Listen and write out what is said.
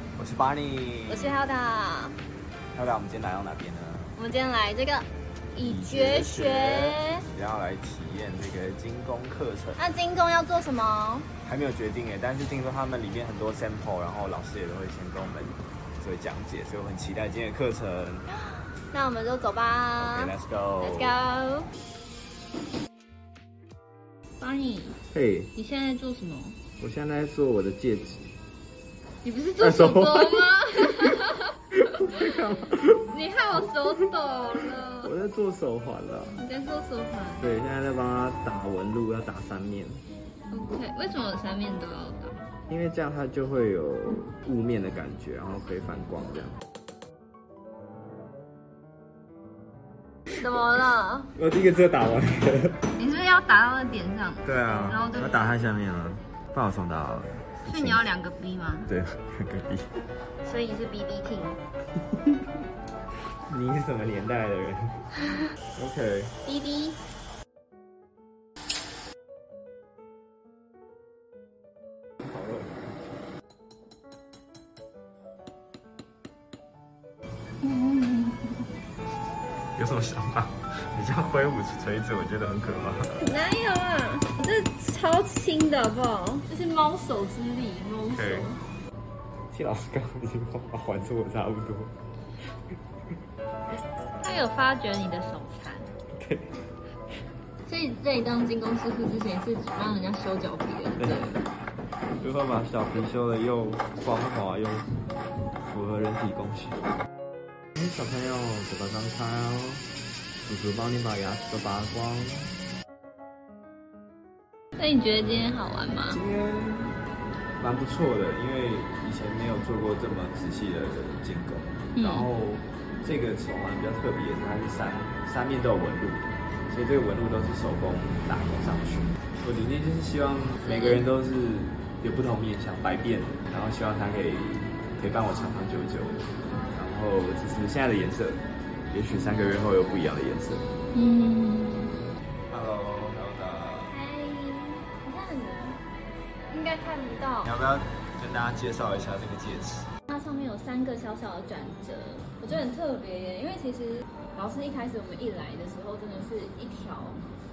我是 Barney，我是 Helda，要不然我们今天来到哪边呢？我们今天来这个以绝学。也要来体验这个精工课程，那精工要做什么？还没有决定哎，但是听说他们里面很多 sample，然后老师也都会先跟我们做讲解，所以我很期待今天的课程。那我们就走吧。 OK，Let's、go。啊 Let's go。Barney，嘿你现在做什么？我现在在做我的 戒指。你不是做手抖吗？ 你害我手抖了。在做手环了。你在做手环对，现在在帮他打纹路，要打三面， ？OK，为什么我三面都要打？因为这样它就会有雾面的感觉，然后可以反光 这样。怎么了？我第一个只有打完。你是不是要打到点上？对啊，然后就要打他下面啊，不好送到。所以你要两个 B 吗？对，隔壁。所以你是 B B King。你是什么年代的 人？OK，滴滴。好热。有什么想法？你这样挥舞锤子，我觉得很可怕。哪有啊？我这超轻的，好不好？这是猫手之力，猫手。 OK 替老师刚刚已经把还是我差不多。他有发觉你的手残，对， 所以在你当金工师傅之前是帮人家修脚皮的，对不对？如何把小皮修的又光滑又符合人体工学？哎，小朋友，嘴巴张开哦，叔叔帮你把牙齿都拔光。那你觉得今天好玩吗？今天蛮不错的，因为以前没有做过这么仔细的进攻，嗯然后这个手环比较特别，它是三三面都有纹路，所以这个纹路都是手工打磨上去。我理念就是希望每个人都是有不同面向，百变，然后希望它可以陪伴我长长久久。然后就是现在的颜色，也许三个月后有不一样的颜色。嗯。 Hello，嗨，哎你看，应该看不到你要不要跟大家介绍一下这个戒指？它上面有三个小小的转折，我觉得很特别耶。因为其实老师一开始我们一来的时候，真的是一条